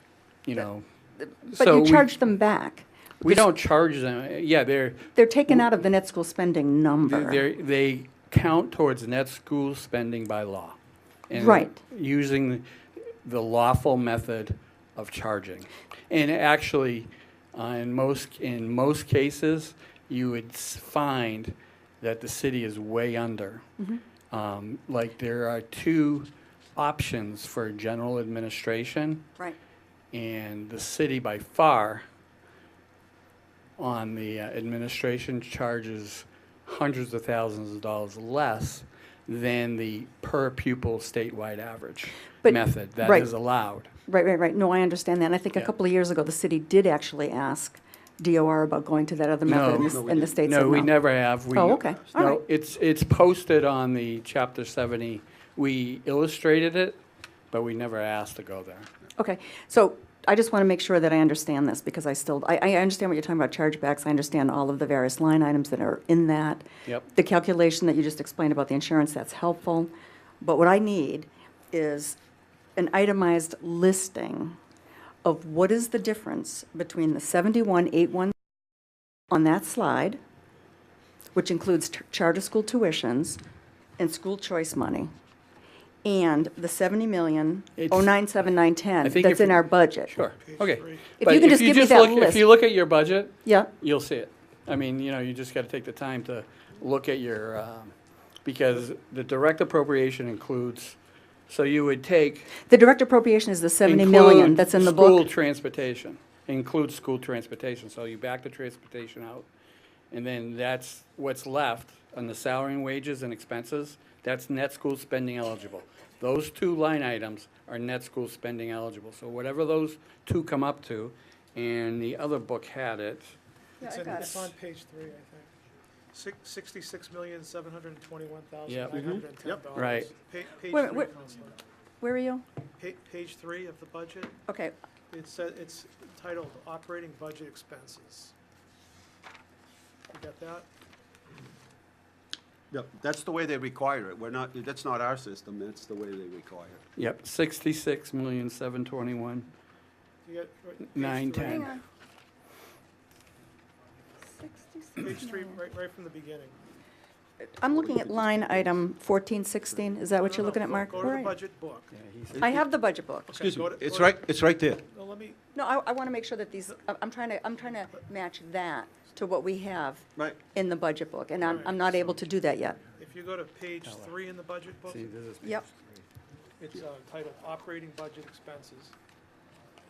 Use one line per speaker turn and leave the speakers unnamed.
you know,
But
So
you
we-
charge them back.
we don't charge them, yeah, they're,
They're taken out of the net school spending number.
they're, they count towards net school spending by law. and
Right.
Using the lawful method of charging. And actually, uh, in most, in most cases, you would s- find that the city is way under.
Mm-hmm.
Um, Like, there are two options for general administration.
Right.
and the city by far on the uh, administration charges hundreds of thousands of dollars less than the per pupil statewide average
But-
method that
right.
is allowed.
Right, right, right. No, I understand that. And I think a
Yeah.
couple of years ago, the city did actually ask DOR about going to that other method, and the s-
No,
and the state said no.
No, we never have. We-
Oh, okay. All right.
No, it's, it's posted on the chapter seventy. We illustrated it, but we never asked to go there.
Okay, so I just want to make sure that I understand this, because I still, I, I understand what you're talking about, chargebacks, I understand all of the various line items that are in that.
Yep.
The calculation that you just explained about the insurance, that's helpful, but what I need is an itemized listing of what is the difference between the seventy-one, eight, one on that slide, which includes t- charter school tuitions and school choice money, and the seventy million, oh
It's-
nine seven nine
I
ten
think
that's
if-
in our budget.
Sure, okay.
If
But
you can just give me that
look- If
list.
you look at your budget,
Yeah,
you'll see it. I mean, you know, you just got to take the time to look at your, um, because the direct appropriation includes, so you would take.
the direct appropriation is the seventy million
include
that's in the
School
book.
transportation, includes school transportation, so you back the transportation out. And then that's what's left on the salary and wages and expenses, that's net school spending eligible. Those two line items are net school spending eligible, so whatever those two come up to, and the other book had it,
It's in- It's on page three, I think. Six- Sixty-six million, seven hundred and twenty-one thousand,
mhm. Yep.
nine hundred and ten dollars.
Right.
Pa- Page
Wait,
three,
wait.
Counselor.
Where are you?
Pa- page three of the budget,
Okay,
it said, it's titled Operating Budget Expenses. You got that?
Yep, that's the way they require it. We're not, that's not our system, that's the way they require it.
Yep, sixty-six million, seven twenty-one.
You got, right, page
Nine,
three.
ten.
Page three, right, right from the beginning.
I'm looking at line item fourteen sixteen, is that what
No,
you're
no,
looking at,
go-
Mark?
Go to
Where
the
are you?
budget book.
I have the budget book.
Excuse me,
It's right, it's right there.
No, let me,
No, I, I want to make sure that these, I- I'm trying to, I'm trying to match that to what we have
Right.
in the budget book, and I'm, I'm not able to do that yet.
if you go to page three in the budget book,
See, this is.
Yep.
it's uh, titled Operating Budget Expenses.